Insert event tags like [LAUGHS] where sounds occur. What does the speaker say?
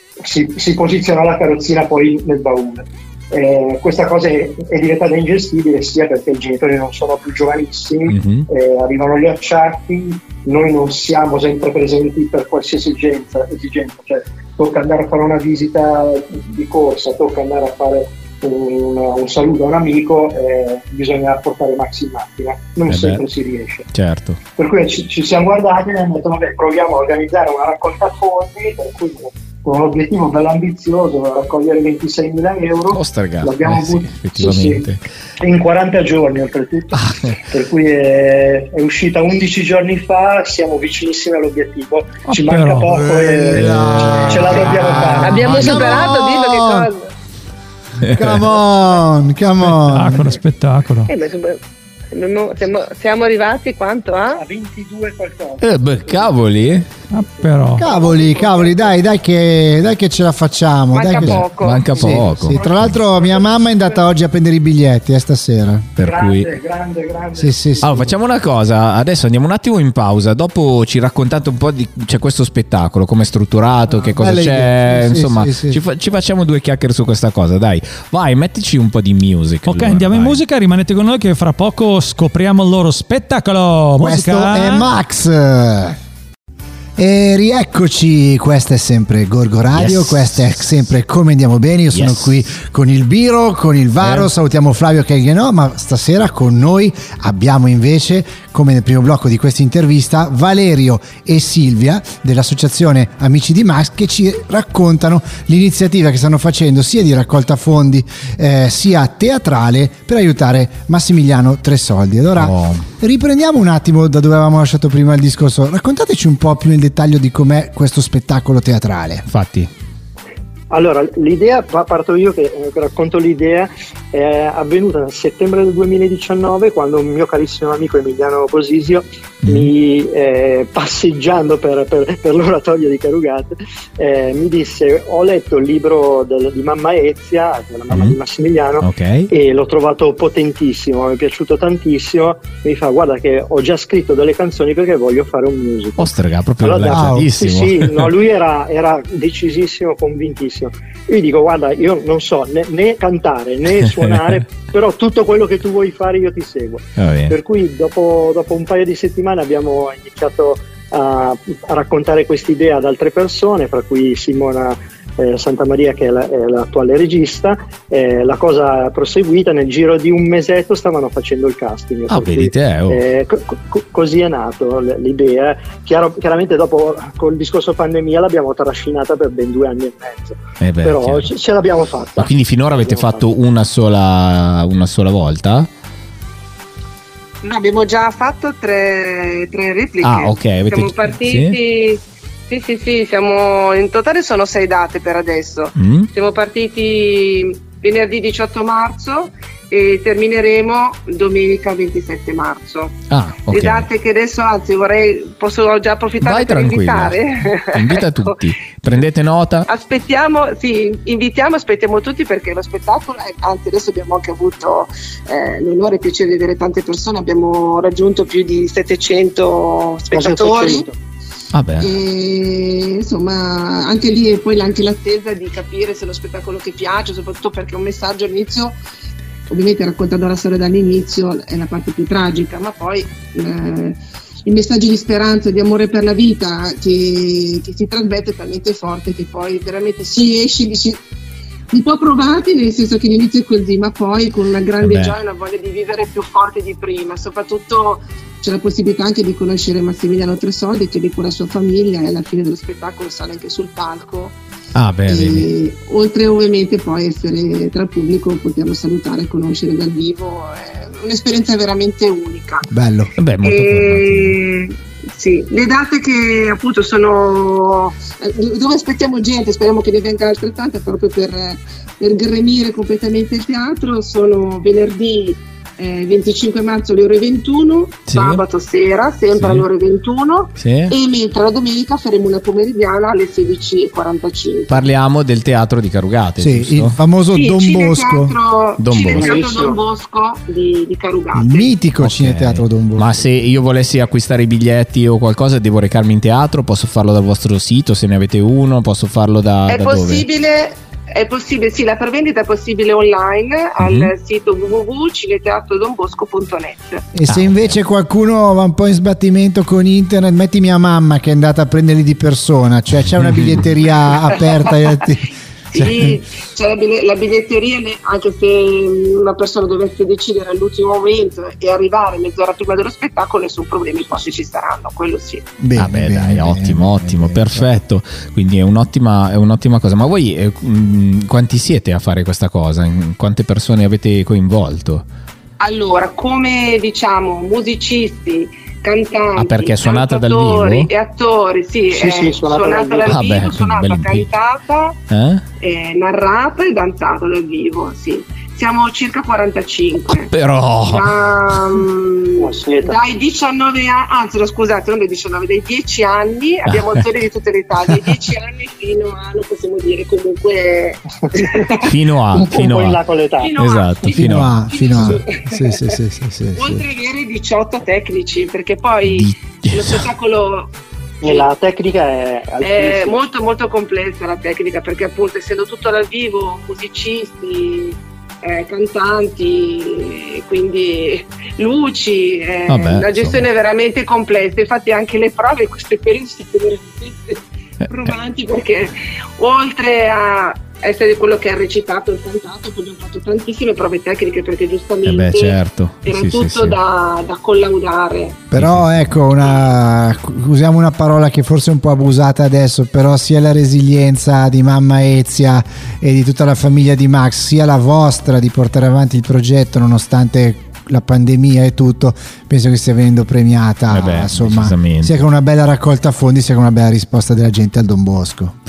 si, si posiziona la carrozzina poi nel baule. Eh, questa cosa è, è, diventata ingestibile sia perché i genitori non sono più giovanissimi, mm-hmm. eh, arrivano gli acciacchi, noi non siamo sempre presenti per qualsiasi esigenza, esigenza, cioè tocca andare a fare una visita di corsa, tocca andare a fare un, un saluto a un amico, eh, bisogna portare Max in macchina, non eh sempre beh, si riesce. Certo. Per cui ci, ci siamo guardati e abbiamo detto vabbè proviamo a organizzare una raccolta fondi per cui un obiettivo bello ambizioso, raccogliere 26.000 euro. Osterga, l'abbiamo eh sì, effettivamente. Sì, sì. In 40 giorni oltretutto, ah, per cui è, è, uscita 11 giorni fa, siamo vicinissimi all'obiettivo, oh, ci manca però, poco e eh, ce la dobbiamo fare. Abbiamo superato, dillo che cosa. Come on, come [LAUGHS] on. Spettacolo, spettacolo. Eh, siamo, siamo, arrivati quanto a? A 22 qualcosa. Eh beh, cavoli. Ah, però. Cavoli, cavoli, dai, dai che, dai che ce la facciamo. Manca dai che... poco. Manca poco. Sì, Tra l'altro mia mamma è andata oggi a prendere i biglietti eh, stasera. Per grande, cui... grande, grande. Sì, sì, sì. Allora, facciamo una cosa, adesso andiamo un attimo in pausa, dopo ci raccontate un po' di c'è questo spettacolo, come è strutturato, ah, che cosa c'è, sì, insomma, ci, fa- ci, facciamo due chiacchiere su questa cosa, dai. Vai, mettici un po' di music. Ok, allora, andiamo vai. in musica, rimanete con noi che fra poco scopriamo il loro spettacolo. Questo musica. è Max. E rieccoci, questa è sempre Gorgo Radio, yes. questa è sempre Come Andiamo Bene, io sono yes. qui con il Biro, con il Varo, eh. salutiamo Flavio che no, ma stasera con noi abbiamo invece, come nel primo blocco di questa intervista, Valerio e Silvia dell'associazione Amici di Max che ci raccontano l'iniziativa che stanno facendo sia di raccolta fondi eh, sia teatrale per aiutare Massimiliano Tresoldi. Allora oh. riprendiamo un attimo da dove avevamo lasciato prima il discorso, raccontateci un po' più nel dettaglio di com'è questo spettacolo teatrale. Infatti. Allora, l'idea, parto io che eh, racconto l'idea, è avvenuta nel settembre del 2019 quando un mio carissimo amico Emiliano Bosisio mm. mi, eh, passeggiando per, per, per, l'oratorio di Carugate eh, mi disse ho letto il libro del, di mamma Ezia, della mamma mm. di Massimiliano okay. e l'ho trovato potentissimo, mi è piaciuto tantissimo, mi fa guarda che ho già scritto delle canzoni perché voglio fare un musical. Ostrega, proprio allora, wow. sì, sì, no, [LAUGHS] lui era, era decisissimo, convintissimo bellissimo. Io gli dico, guarda, io non so né, né cantare né [LAUGHS] suonare, però tutto quello che tu vuoi fare io ti seguo. Oh, per cui dopo, dopo un paio di settimane abbiamo iniziato a, a raccontare quest'idea ad altre persone, fra cui Simona eh, Santa Maria che è, la, è l'attuale regista, eh, la cosa è proseguita, nel giro di un mesetto stavano facendo il casting. Ah, vedi te, oh. eh, co- co- così è nato l'idea. Chiaro, chiaramente dopo col discorso pandemia l'abbiamo trascinata per ben due anni e mezzo, eh beh, però ce, ce, l'abbiamo fatta. Ma quindi finora avete fatto fatta. una sola, una sola volta? No, abbiamo già fatto tre, tre repliche. Ah, ok. Avete... Siamo partiti... Sì? Sì, sì, sì, siamo, in totale sono sei date per adesso. Mm. Siamo partiti venerdì 18 marzo e termineremo domenica 27 marzo. Ah, okay. Le date che adesso, anzi, vorrei, posso già approfittare Vai per tranquilla. invitare. Invita ecco. [LAUGHS] tutti, prendete nota. Aspettiamo, sì, invitiamo, aspettiamo tutti perché lo spettacolo, è, anzi adesso abbiamo anche avuto eh, l'onore e il piacere di vedere tante persone, abbiamo raggiunto più di 700 spettatori. 700 Ah e, insomma, anche lì e poi anche l'attesa di capire se lo spettacolo che piace, soprattutto perché un messaggio all'inizio, ovviamente raccontando la storia dall'inizio è la parte più tragica, ma poi eh, il messaggio di speranza, di amore per la vita che, che si trasmette è talmente forte che poi veramente si esce, si, un po' provati nel senso che l'inizio è così, ma poi con una grande Vabbè. gioia e una voglia di vivere più forte di prima, soprattutto c'è la possibilità anche di conoscere Massimiliano Tresoldi che con la sua famiglia e alla fine dello spettacolo sale anche sul palco. Ah, beh, e, oltre ovviamente poi essere tra il pubblico, poterlo salutare e conoscere dal vivo, è un'esperienza veramente unica. Bello, beh, molto e, sì, le date che appunto sono eh, dove aspettiamo gente, speriamo che ne venga altrettante proprio per, per gremire completamente il teatro, sono venerdì eh, 25 marzo alle ore 21, Sì. sabato sera, sempre Sì. alle ore 21, Sì. e mentre la domenica faremo una pomeridiana alle 16.45. Parliamo del teatro di Carugate, Sì, il famoso Sì, Don Bosco. Cineteatro, Don Cineteatro Bosco. Don Bosco di, di Carugate. Il mitico Ok. cineteatro Don Bosco. Ma se io volessi acquistare i biglietti o qualcosa, devo recarmi in teatro? Posso farlo dal vostro sito se ne avete uno? Posso farlo da, È da dove? È possibile, sì, la prevendita è possibile online Mhm. al sito www.cineteatrodonbosco.net. E se invece qualcuno va un po' in sbattimento con internet, metti mia mamma che è andata a prenderli di persona, cioè c'è una biglietteria [LAUGHS] aperta. e Sì, c'è la, biglie- la biglietteria, anche se una persona dovesse decidere all'ultimo momento e arrivare mezz'ora prima dello spettacolo, nessun problema, i posti ci saranno, quello sì. Bene, Vabbè, bene, dai, bene, ottimo, bene, ottimo, bene. perfetto. Quindi è un'ottima, è un'ottima cosa. Ma voi eh, mh, quanti siete a fare questa cosa? In- Quante persone avete coinvolto? Allora, come diciamo, musicisti, cantanti, Ah, perché è suonata dal vivo? e attori, sì, Sì, è sì, suonata suonata dal dal vivo. vivo, Ah, beh, suonata, cantata, Eh? eh, narrata e danzata dal vivo, sì. Siamo circa 45. Però... Da, mm, Oh, siete. dai 19 anni, anzi no, scusate, non dai 19, dai 10 anni abbiamo [LAUGHS] attori di tutta l'Italia, dai 10 anni fino a, non possiamo dire comunque, [LAUGHS] Fino a... un po' Fino in là a... con l'età. Fino a- Esatto, Fino fino a... a, fino a. [LAUGHS] Sì, sì, sì, sì, sì, sì. oltre ad avere 18 tecnici, perché poi Di- lo spettacolo E la tecnica è è molto molto complessa la tecnica, perché appunto essendo tutto dal vivo, musicisti, eh, cantanti, quindi luci, eh, Vabbè, la gestione è veramente complessa, infatti anche le prove in questo periodo sono veramente Eh, provanti perché oltre a essere quello che ha recitato e cantato, poi abbiamo fatto tantissime prove tecniche perché Eh giustamente beh, certo. era Sì, tutto sì. Da, da collaudare. Però ecco, una, usiamo una parola che forse è un po' abusata adesso, però sia la resilienza di mamma Ezia e di tutta la famiglia di Max, sia la vostra di portare avanti il progetto nonostante la pandemia e tutto, penso che stia venendo premiata, Eh beh, insomma, sia con una bella raccolta fondi, sia con una bella risposta della gente al Don Bosco.